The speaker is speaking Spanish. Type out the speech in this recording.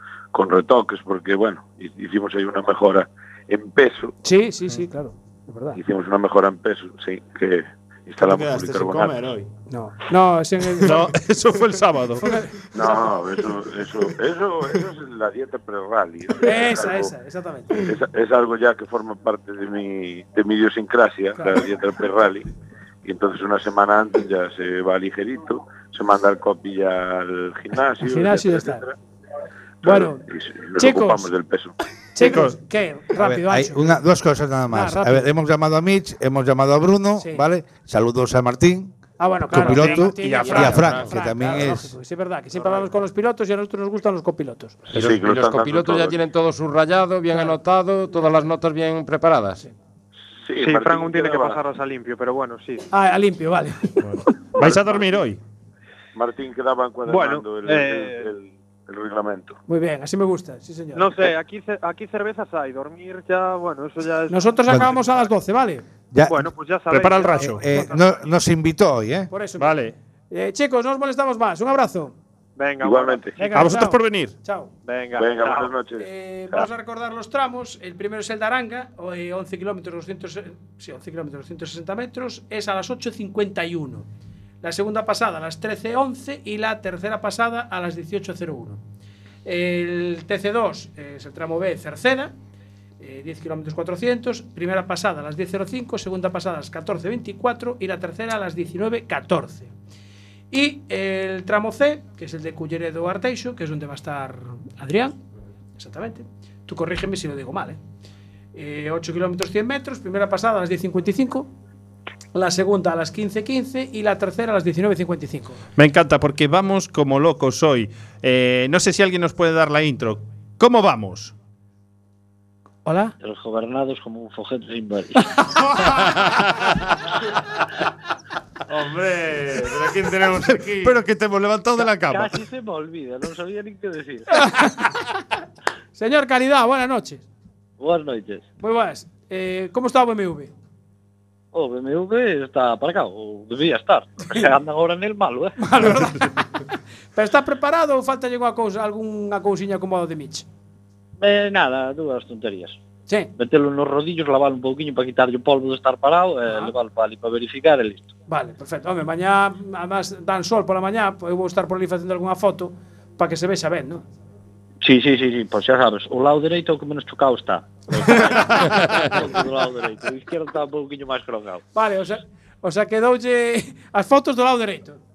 con retoques porque, bueno, hi- hicimos ahí una mejora en peso. Sí, sí, sí, claro. Es verdad. Hicimos una mejora en peso, sí, que instalamos quedaste sin policarbonato. comer hoy? No. No, es en el- No, eso fue el sábado. No, eso, eso, eso, eso es la dieta pre-rally. Eso es Esa, algo- esa, exactamente. Es, es algo ya que forma parte de mi, de mi idiosincrasia, la dieta pre-rally. Y entonces una semana antes ya se va ligerito, se manda el copy ya al gimnasio. Al gimnasio ya etcétera, está. etcétera. Bueno, Y se- nos chicos. ocupamos del peso. Chicos, ¿qué? A ver, Rápido, hay Ancho. una, dos cosas nada más. Ah, a rápido. ver, hemos llamado a Mitch, hemos llamado a Bruno, Sí. ¿vale? Saludos a Martín, Ah, bueno, tu claro. piloto, Martín y a Frank, que también claro, es. lógico, sí, es verdad, que siempre hablamos con los pilotos y a nosotros nos gustan los copilotos. Y los, y los copilotos ya tienen todo subrayado, bien anotado, todas las notas bien preparadas. Sí, Sí, Martín, Fran aún tiene que quedaba- pasarlas a limpio, pero bueno, sí. Ah, a limpio, vale. ¿Vais a dormir hoy? Martín quedaba encuadernando Bueno, el, eh, el- el- el reglamento. Muy bien, así me gusta, sí, señor. No sé, aquí, ce- aquí cervezas hay, dormir ya, bueno, eso ya es. Nosotros acabamos a las 12, ¿vale? Ya- Bueno, pues ya sabéis. Prepara el racho. Eh, eh, no- nos invitó hoy, ¿eh? Por eso. Vale. Eh, chicos, no os molestamos más. Un abrazo. Venga, Igualmente. Venga, A vosotros chao. por venir. Chao. Venga, Venga, chao. buenas noches. Eh, vamos a recordar los tramos. El primero es el de Aranga, o, eh, 11 kilómetros 200 eh, sí, 11 kilómetros 260 metros, es a las 8.51. La segunda pasada a las 13.11 y la tercera pasada a las 18.01. El TC2 eh, es el tramo B, Cerceda, eh, 10 kilómetros 400, primera pasada a las 10.05, segunda pasada a las 14.24 y la tercera a las 19.14. Y el tramo C, que es el de Culleredo Arteixo, que es donde va a estar Adrián, exactamente. Tú corrígeme si lo digo mal, ¿eh? Eh, 8 kilómetros 100 metros, primera pasada a las 10.55, la segunda a las 15.15 y la tercera a las 19.55. Me encanta porque vamos como locos hoy. Eh, no sé si alguien nos puede dar la intro. ¿Cómo vamos? Hola. Los gobernados como un foguete sin balas. Hombre, pero ¿quién tenemos aquí? Pero que te hemos levantado de la cama. Casi se me olvida, no sabía ni qué decir. Señor Calidad, buenas noches. Buenas noches. Muy buenas. Eh, ¿Cómo está BMW? O BMW está aparcado, o debía estar. Andan ahora en el malo, eh. Pero está preparado ou falta algunha cousa, algunha cousiña como a do de Mitch? Eh, nada, dúas tonterías. Sí. Metelo nos rodillos, lavalo un pouquiño para quitarlle o polvo de estar parado, e levalo para ali para verificar e listo. Vale, perfecto. Home, mañá, además, dan sol pola mañá, pois eu vou estar por ali facendo algunha foto para que se vexa ben, non? Sí, sí, sí, sí, pois xa sabes, o lado dereito é o que menos chocado está. o lado dereito, o izquierdo está un pouquiño máis crongado. Vale, o sea, o sea que doulle as fotos do lado dereito.